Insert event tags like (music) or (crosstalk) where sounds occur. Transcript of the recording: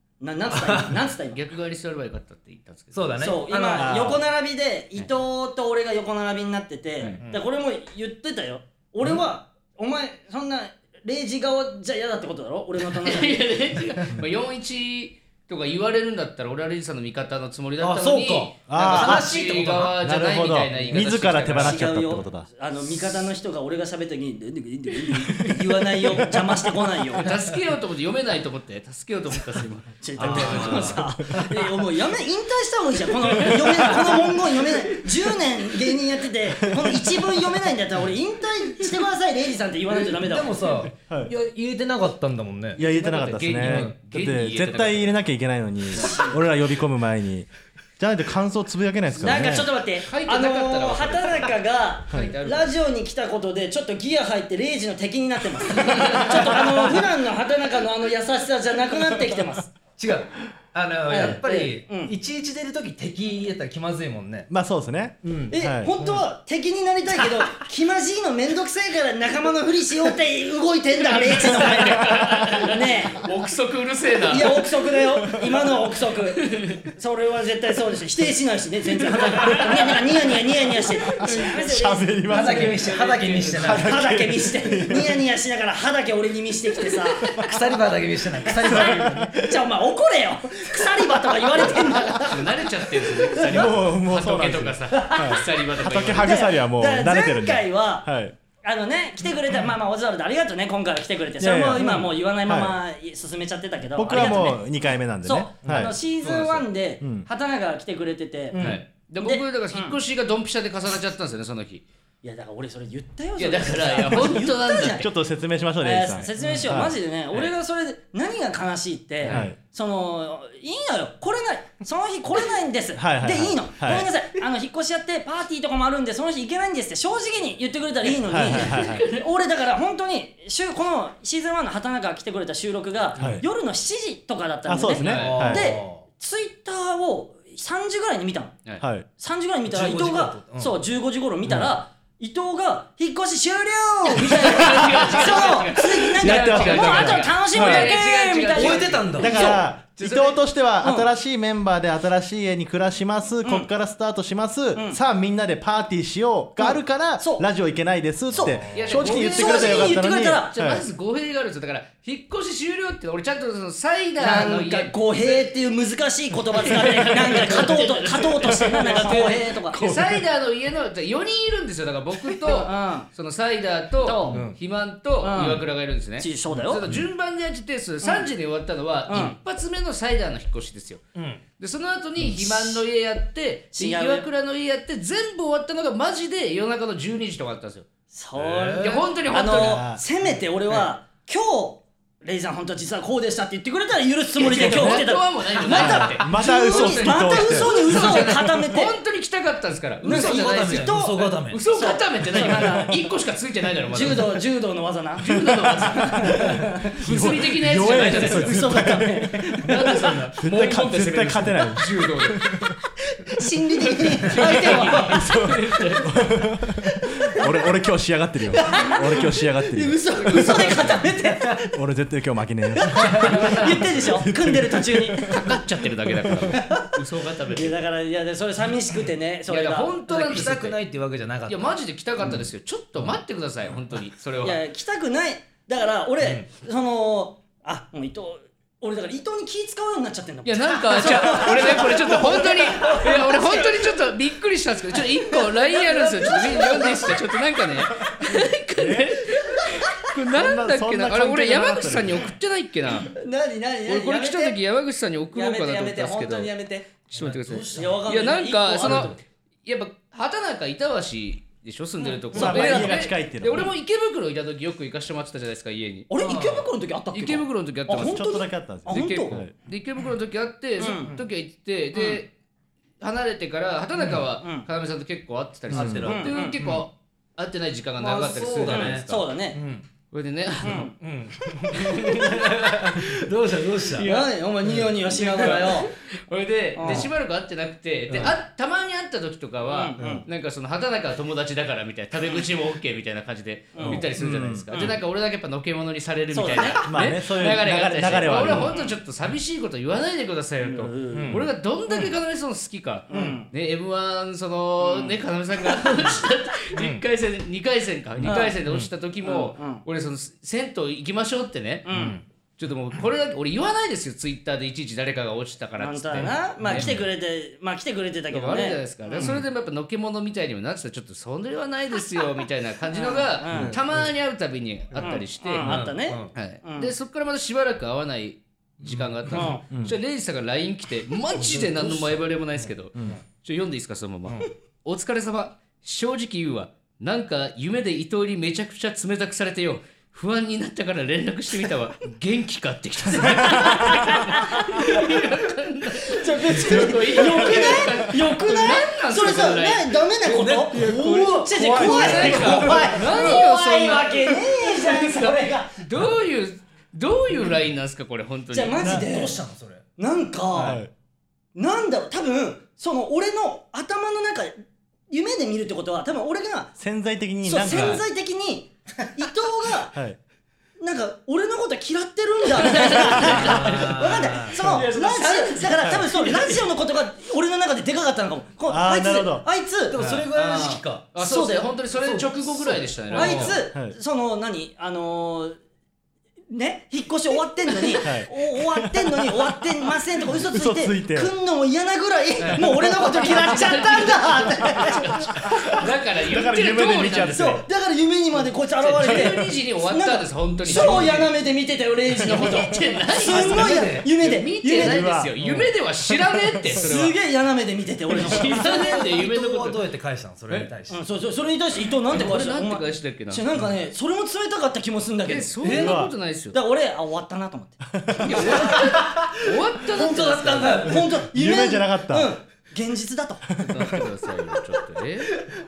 ななんつった今なんつった今逆側に座ればよかったって言ったんですけどそうだねそうあ今の横並びで伊藤と俺が横並びになってて、はだいからこれも言ってたよ俺は、お前そんなレイジ側じゃ嫌だってことだろ俺の隣いにやねまあ41とか言われるんだったら俺はレイジさんの味方のつもりだったのにあそうかなんあー悲しいってことだなじゃないみたいな言い方してきたなるほど自ら手放しかちゃったってことだ違うよあの味方の人が俺が喋った時にででででで言わないよ邪魔してこないよら助けようと思って読めないと思って助けようと思ったんです今 (laughs) ちょだってあのさいやもうやめ引退した方がいいじゃんこの読めないこの文言読めない10年芸人やっててこの一文読めないんだったら俺引退してくださいレイジさんって言わないとダメだわでもさ、はいいや言えてなかったんだもんねいや言えてなかったですねだだっって芸人は芸人言えててなかった絶対入れなきゃいけな (laughs) いのに俺ら呼び込む前にじゃないと感想つぶやけないですからなねんかちょっと待って、書いてあなかのったー、らわかる畑中が書いてあるラジオに来たことでちょっとギア入ってレイジの敵になってますちょっとあのー、普段の畑中のあの優しさじゃなくなってきてます違うあの、うんやっぱり、うんいちいち出る時敵言えたら気まずいもんねまあそうですねうんえ、はい本当は敵になりたいけど気まじいのめんどくせえから仲間のふりしようって動いてんだレイジの前でねえ憶測うるせえないや憶測だよ今のは憶測それは絶対そうでしょ否定しないしね全然肌がニヤニヤニヤニヤして喋りま歯すだねけ見して歯だけ見してな歯だけ見してニヤニヤしながら歯だけ俺に見してきてさ鎖歯だけ見 (laughs) してな鎖歯じゃあお前怒れよ鎖歯とか言われてんだから慣れちゃってるんですよね鎖場もうもうそうなん畑ですとよかさ鎖場とか畑今ハグサリはもうだから慣れてるんで前回ははいあのね来てくれたまあまあオズワルドありがとうね今回は来てくれていそやいれやも今うんもう言わないまま進めちゃってたけど僕あはりがとねもう二回目なんでそうねあのはシーズン1でうん畑中が来てくれててはいで僕だから引っ越しがドンピシャで重なっちゃったんですよねその日いやだから俺それ言ったよいやだからいや本当なんだっいてちょっと説明しましょうレイえジさーん説明しよう、はいマジでね、俺がそれで何が悲しいって、はいそのいいのよ来れないその日来れないんですはいはいはいでいいの、はいごめんなさいあの引っ越しやってパーティーとかもあるんでその日行けないんですって正直に言ってくれたらいいのに、はいはいはいは (laughs) 俺だから本当に週このシーズン1の畑中が来てくれた収録が、はい夜の7時とかだったんあそうですねははいでツイッターを3時ぐらいに見たのはいはい3時ぐらいに見たら伊15時藤が頃、うんそう15時頃見たら、伊藤が引っ越し終了みたいなそう次なんかやってますもやってうまあとす楽しむだいや違う違うけみたい終なえてたんだだからそう伊藤としては新しいメンバーで新しい家に暮らします、こっからスタートします、んさあみんなでパーティーしようがあるから、そうラジオ行けないですっそうていや正直に言ってくれたらよかったのに正直に言ってじゃあはまいず語弊があるんですよだから引っ越し終了って俺ちゃんとそのサイダなーのん家か語弊っていう難しい言葉使って (laughs) なんか勝とうと (laughs) 勝とうとしてなんか語弊とかでサイダーの家のじゃあ4人いるんですよだから僕とんそのサイダーとうん肥満とうん岩倉がいるんですねちそうだよその順番でやっててその3時に終わったのはうん一発目のサイダーの引っ越しですようんでその後に肥満の家やってで違うよ岩倉の家やって全部終わったのがマジで夜中の12時とかだったんですよそいれや本当にあ本当にのせめて俺は今日レイさん本当は実はこうでしたって言ってくれたら許すつもりで今日来てた本当はもう何もまないたってまた嘘をつき通してまた嘘に嘘を固めて本当に来たかったんですから嘘嘘じゃないですよ嘘嘘固め嘘固めって何一個しかついてないだろまだ柔 (laughs) 道柔道の技な柔道の物理的なやつじゃないじゃないですか嘘固めなんでそんな絶対勝絶対勝てない柔道で心理的に相手は (laughs) 俺俺今日仕上がって (laughs) るよ俺今日仕上がってるよ嘘嘘で固めて俺絶対今日負けねえよ言ってるでしょ組んでる途中にかかっちゃってるだけだから嘘固めいやだからいやでそれ寂しくてねそれいやいやが本当なんで来すたくないっていうわけじゃなかっいたやマジで来たかったですよちょっと待ってください本当にそれはいや来たくないだから俺そのあもう伊藤俺だから伊藤に気使うようになっちゃってんだもんいやなん (laughs) かじゃあ俺ねこれちょっと本当にいや俺本当にちょっとびっくりしたんですけどちょっと一個 LINE あるんですよちょっと読んでいいですかちょっとなんかねなんかねこれなんだっけそんななそんな関係あれ俺なかった山口さんに送ってないっけな何何何俺これ来た時や山口さんに送ろうめかてなとや思めったてんですけ本当どにちょやっめてと待ってくださいやわかんいいないやなんかそ一個あるのやっぱ畑中板橋でしょ住んでるとこまあまあ俺ら家が近いっていうでのは俺も池袋いた時よく行かしてもらってたじゃないですか家にとあれ池袋の時あったっけ池袋の時あったんです本よち当ょにっとだけあったんですあよ本で結構当はいで池袋の時あって、うんその時は行ってで、離れてから畑中は要さんと結構会ってたりするんですけど、うんで結構会ってない時間が長かったりするじゃないですか、そうだねうんこれでね、どうしたどうした何お前ニヤニヤしながらよ (laughs) これでうんでしばらく会ってなくてであたまに会った時とかは、うんうんなんかその畑中は友達だからみたいなタメ口も OK みたいな感じでうん言ったりするじゃないですか、でなんか俺だけやっぱのけ者にされるみたそいうな、まあねそういう流れがあったりして流れはある俺は本当ちょっと寂しいこと言わないでくださいよと、ん俺がどんだけ要さんを好きか、んね m 1その、ね要さんが1回戦2回戦か2回戦で落ちた時も、うんうん俺その銭湯行きましょうってね、うんちょっともうこれだけ俺言わないですよツイッターでいちいち誰かが落ちたかあらっんつってたはなまあね来てくれてまあ来てくれてたけど悪ねいじゃないですか、それでもやっぱのけ者みたいにもなってたちょっとそれはないですよみたいな感じのが、たまに会うたびにあったりして、うんうんあったねはいうんでそこからまたしばらく会わない時間があったんですよ、そしたらレイジさんが LINE 来てマジで何の前触れもないですけど、ちょっと読んでいいですかそのまま、お疲れ様正直言うわなんか夢で伊藤にめちゃくちゃ冷たくされてよ不安になったから連絡してみたわ元気かって (laughs) きたじゃあ別によくないよくない何なんそれさそれねダメなこと怖い違う違う怖い怖い何よそ怖んいなわけねえじゃんそれがどういうどういうラインなんですかこれ本当に。じゃあマジどでうしたのそれなんかはいなんだろう多分その俺の頭の中夢で見るってことは多分俺が潜在的にそなうんか潜在的に伊藤がはいなんか俺のこと嫌ってるんだみたいななんかわかんないそのラジオだから多分そうラジオのことが俺の中ででかかったのかもこうあーあいつなるほどあいつでもそれぐらいの時期かあそうだそうだよよ本当にそれ直後ぐらいでしたね。あいラインははいつその何あのーね、引っ越し終わってんのに、はいお終わってんのに終わってませんとか嘘ついて嘘ついて来んのも嫌なぐらいもう俺のこと嫌っちゃったんだ (laughs) ってだから言ってる通りなんですそうよ。だから夢にまでこいつ現れて12時に終わったんです本当に。超嫌な目で見てたよレイジの (laughs) こと見てないすんごい嫌夢で見夢てなでいですよ。夢では知らねえってそれすは。げえ嫌な目で見てて俺のこと知ら (laughs) ねえって伊夢藤のはこどうと。やって返したのそれに対しうてん、そうそうそれに対して伊藤なんてこ返れしたなんてお前返したっけな違。うなんかねそれも冷たかった気もするんだけどえだそんなことないですよ。いから俺あ終わったなと思ってや終わった終わったなって当だったんだ本当夢じゃなかったうん現実だとちょっと待ってくださいよちょっとえ